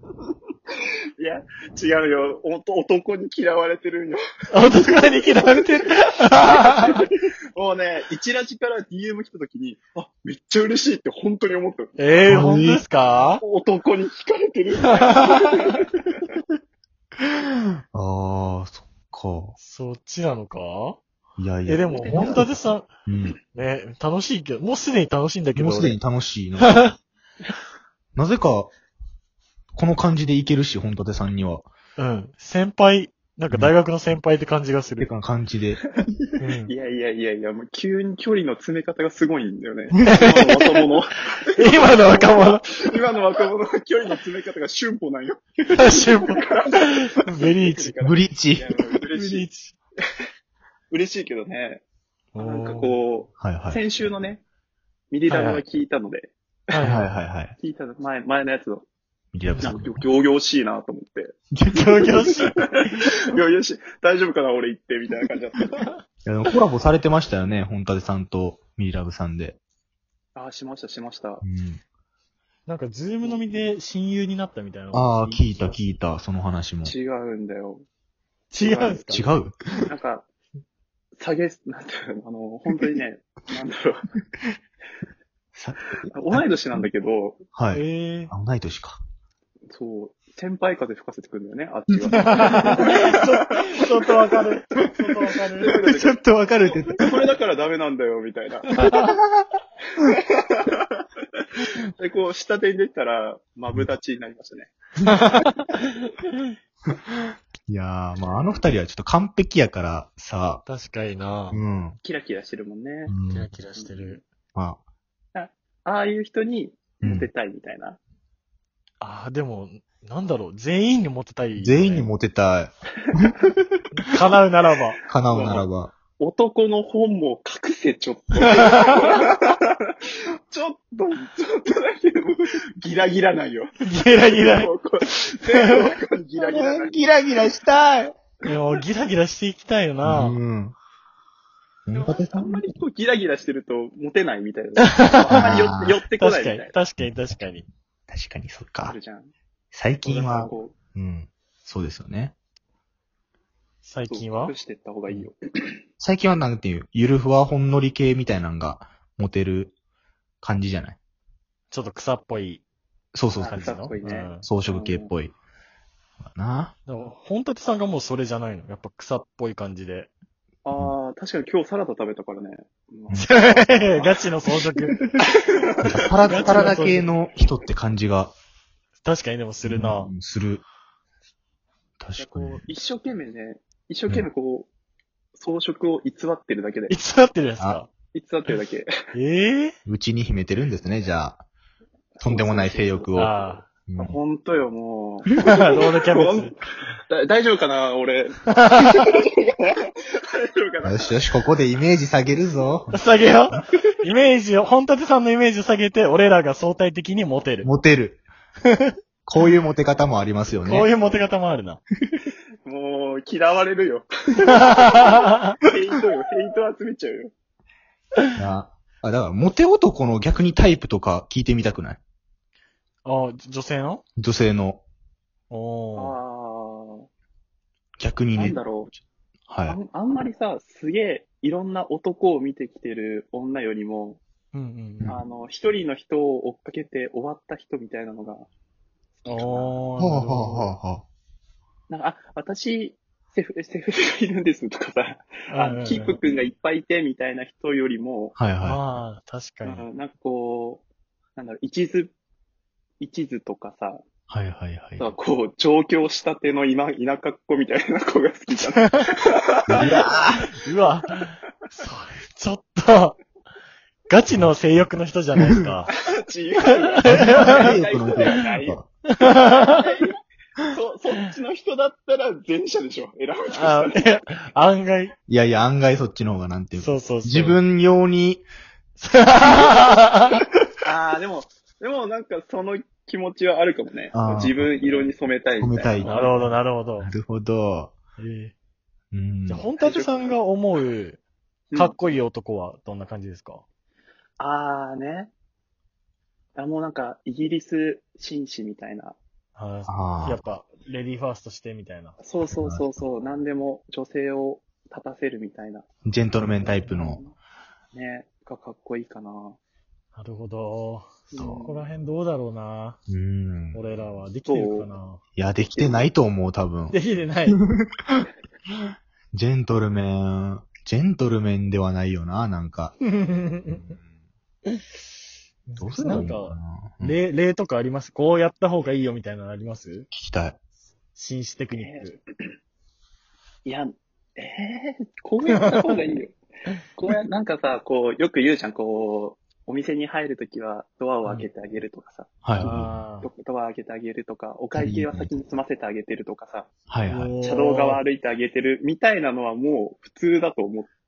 いや、違うよ。おと男に嫌われてるんよ。男に嫌われてる。もうね、一ラジから DM 来た時に、あ、めっちゃ嬉しいって本当に思ったよ。 ええー、本当ですか男に惹かれてる。ああ、そっか。そっちなのかいやいや。え、でも、本立さうん。ん、ね、楽しいけど、もうすでに楽しいんだけど。もうすでに楽しい な。なぜか、この感じでいけるし、本立さんには。っ俺うん。先輩、なんか大学の先輩って感じがすてる。か感じで。うんいやいやいやいや、もう急に距離の詰め方がすごいんだ よね。今の若者。今の若者、 今の若者は距離の詰め方が春歩なんよ。シュンベリーチ。ブリッいジや。もう嬉しい。チ。嬉しいけどね。ななんかこ、はいうはい。先週のね、ミリラブは聞いたので、う、ははいいははいい。はいはい。聞いたの、前、前のやつの、ミリアブさなんんか。行々しいなと思 って。行々しい。行々しい。大丈夫かな俺行って、みたいな感じだった。いやでもコラボされてましたよね、本立さんとミリラブさんで。あー、しました、しました。うん。 なんか、ズーム飲みで親友になったみたいな。ああ、聞いた聞いた、その話も。違違うんだよ。違うんですかうなんか、下げ、なんていうの、あの、本当にね、なんだろう。さ同い年なんだけど、はい。ええあ、同い年か。そう、先輩風吹かせてくるんだよね、あっちが。ー。ちょっとわかる。ちょっとわか る。ちょっとわかるって これだからダメなんだよ、みたいな。で、こう、下手に出たら、マブダチになりましたね。いやー、まああの二人はちょっと完璧やからさ。確かになう。ん。キラキラしてるもんね。うんキラキラしてる。まあ、ああいう人に、うモんテたいみたいな。ああ、でも、なんだろう、全員にモテたい、全員にモテたい。叶うならば。叶うならば。男の本も隠せ、ちょっと。ちょっと、ちょっとだけでも、ギラギラないよ。ギラギラ。もうこう全部ここにギラギラない。ギラギラしたい。でも、ギラギラしていきたいような。ん。本立あさんんまりこうギラギラしてるとモテないみたいな。あんまり寄って寄ってこない確かみたにいな、。確かに、確かに。確かにそっあかる。じゃん。最近だからは、こううん。そうですよね。最近そうは隠していった方がいいよ。最近はなんていう、ゆるふわほんのり系みたいなのがモテる感じじゃないちょっと草っぽいそうそうそうは感い。じの。草っぽいねうん装飾系っぽい。な。でも、本立さんがもうそれじゃないの。やっぱ草っぽい感じで。ああ、確かに今日サラダ食べたからね。うんガチの装飾。パラパラだ系の人って感じが。確かにでもするなう。んする。確かこにう。一生懸命ね、一生懸命こう、装飾を偽ってるだけでい。つなってるんですか偽ってるだけ。ええうちに秘めてるんですね、じゃあ。とんでもない性欲を。あうんあほんとよ、もう。あ。ロールキャベツ。だ大丈夫かな、俺。大丈夫かなよ。しよし、ここでイメージ下げるぞ。下げよう。イメージを、本立さんのイメージを下げて、俺らが相対的にモテる。モテる。こういうモテ方もありますよね。こういうモテ方もあるな。もう、嫌われるよ。ヘイトよ、ヘイト集めちゃうよ。なあ、だから、モテ男の逆にタイプとか聞いてみたくないあ女性の女性の。おお。あ逆にあ、なねん。だろう。はあい。んあんまりさ、すげえ、いろんな男を見てきてる女よりも、うんうんあの、一人の人を追っかけて終わった人みたいなのが、うん。おはお。あ、はあはあはなんか、あ、私、セフレ、セフレがいるんですとかさ、あうんうんうんキープくんがいっぱいいてみたいな人よりも、あ、はいはああ、確かに。うんなんかこう、なんだろう、一途、一途とかさ、い。はいはいなはんかこう、上京したての今、田舎っ子みたいな子が好きじゃないい。いやうわ、それ、ちょっと、ガチの性欲の人じゃないで すか。違 う。ー性欲のモテない方よそ、そ っちの人だったら前者でしょ、選ぶとしたらあいや案外、いやいや、案外そっちの方がなんていうか。そうそうそう。自 分用に、ああ、でも、でもなんかその気持ちはあるかもねあー。自分色に染めたいみたい染めな。なるほど、なるほどな。るほど。ええうんじゃあ、。本立さんが思う、かっこいい男はどんな感じですかああね。あ、もうなんか、イギリス紳士みたいな。ああああやっぱ、レディーファーストしてみたいな。そうそうそうそう、なんでも女性を立たせるみたいな。ジェントルメンタイプの。ね、がかっこいいかな。なるほど。うんそこら辺どうだろうな。うん。俺らは。できてるかな。いや、できてないと思う、多分。できて ない。ジェントルメン、ジェントルメンではないよな、なんか。どうすんだろなうんなか、うん聞例、例とかありますこうやった方がいいよみたいなのありますきたい。紳士テクニック。いや、ええー、こうやった方がいい よ。こうや、なんかさ、こう、よく言うじゃん、こう、お店に入るときはドアを開けてあげるとかさ、はいはあドドア開けてあげるとか、お会計は先に済ませてあげてるとかさ、い。はいはい。ー車道側歩いてあげてるみたいなのはもう普通だと思